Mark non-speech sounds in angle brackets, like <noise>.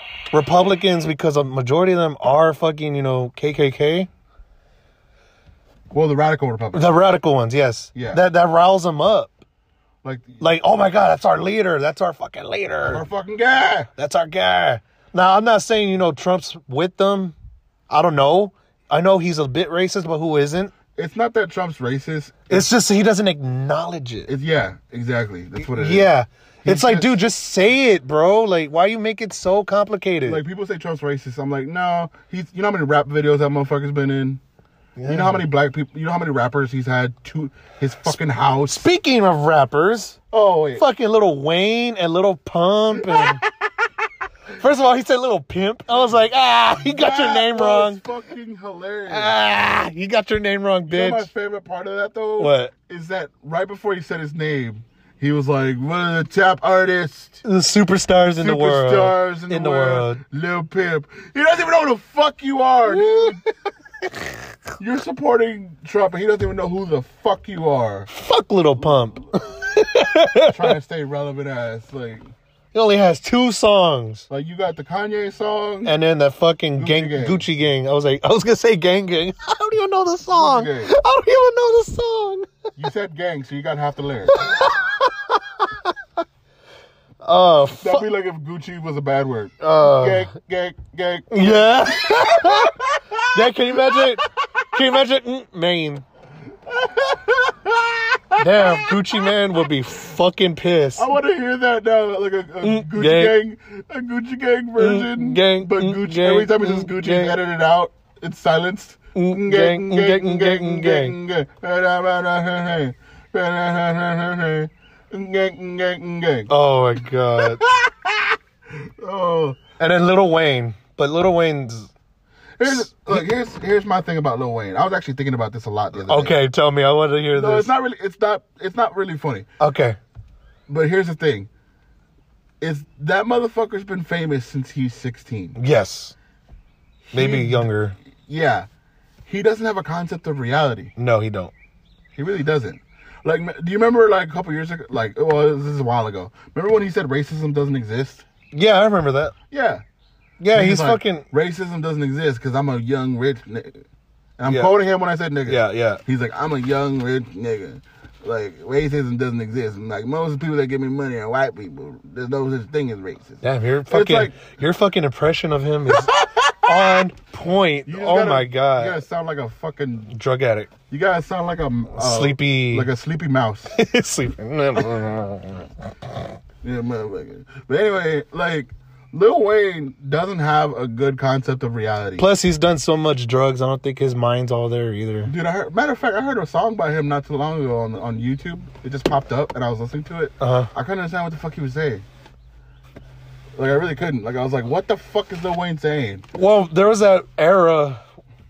Republicans because a majority of them are fucking you know KKK, well the radical republic the radical ones. Yes, Yeah. that that riles them up. like Like, oh my god, that's our leader. That's our fucking leader. our fucking guy That's our guy. Now, I'm not saying you know Trump's with them. I don't know. I know he's a bit racist, but who isn't? it's not that Trump's racist. It's just he doesn't acknowledge it. It's yeah, exactly. That's what it is. Yeah. It's like, just- dude, just say it, bro. Like, why you make it so complicated? Like people say Trump's racist. I'm like, no, he's you know how many rap videos that motherfucker's been in? You know how many black people you know how many rappers he's had to his fucking house. Speaking of rappers, Oh wait. fucking little Wayne and little <laughs> Pump and First of all, he said little pimp. I was like, ah, he got your That name was wrong. Fucking hilarious. Ah, he got your name wrong, You know my bitch. favorite part of that though? What? Is that right before he said his name, he was like, one of the top artists. The superstars in the world. Superstars in, the world. Lil Pimp. He doesn't even know who the fuck you are, <laughs> dude. You're supporting Trump, and he doesn't even know who the fuck you are. Fuck little Pump. Trying to stay relevant ass. Like, He only has two songs. like you got the Kanye song. And then that fucking gang, Gang. Gucci Gang. I was like, I was gonna say Gang Gang. <laughs> I don't even know the song. Gang. I don't even know the song. You said gang, so you got half the lyrics. Oh, fuck. That'd be like if Gucci was a bad word. Uh, gang, gang, gang. Yeah. <laughs> yeah, can you imagine? Can you imagine? Mm, Maine. Damn, Gucci Man would be fucking pissed. I want to hear that now, like a, a Gucci Mm, gang. gang. a Gucci gang version. Mm, gang, but mm, Gucci. gang, every time it says mm, Gucci, gang. it's edited out. It's silenced. Mm, Mm, gang, mm, gang, mm, gang, gang, gang, gang. Mm, gang, mm, gang, mm, gang. Oh my god. Oh, And then Little Wayne, but Little Wayne's Here's look. Here's here's my thing about Lil Wayne. I was actually thinking about this a lot the other day. Okay, tell me. I want to hear No, this. it's not really. It's not. It's not really funny. okay. But here's the thing. Is that motherfucker's been famous since he's 16? Yes. Maybe younger. Yeah, he doesn't have a concept of reality. No, he don't. He really doesn't. Like, m- do you remember like a couple years ago? Like, oh, well, this is a while ago. Remember when he said racism doesn't exist? Yeah, I remember that. Yeah. Yeah, he's, like, fucking. racism doesn't exist because I'm a young rich nigga. And I'm Yeah. quoting him when I said nigga. Yeah, yeah. He's like, I'm a young rich nigga. Like racism doesn't exist. And, like most of the people that give me money are white people. There's no such thing as racist. Damn, your So it's fucking like- your fucking impression of him is on point. You Oh just gotta- my god, You gotta sound like a fucking. drug addict, <laughs> You gotta sound like a uh, Sleepy. like a sleepy mouse. <laughs> sleeping. yeah, motherfucker. But anyway, like Lil Wayne doesn't have a good concept of reality. <laughs> Plus, he's done so much drugs. I don't think his mind's all there either. Dude, I heard, matter of fact, I heard a song by him not too long ago on on YouTube. It just popped up, and I was listening to it. Uh-huh. I couldn't understand what the fuck he was saying. Like I really couldn't. Like I was like, what the fuck is Lil Wayne saying? Well, there was that era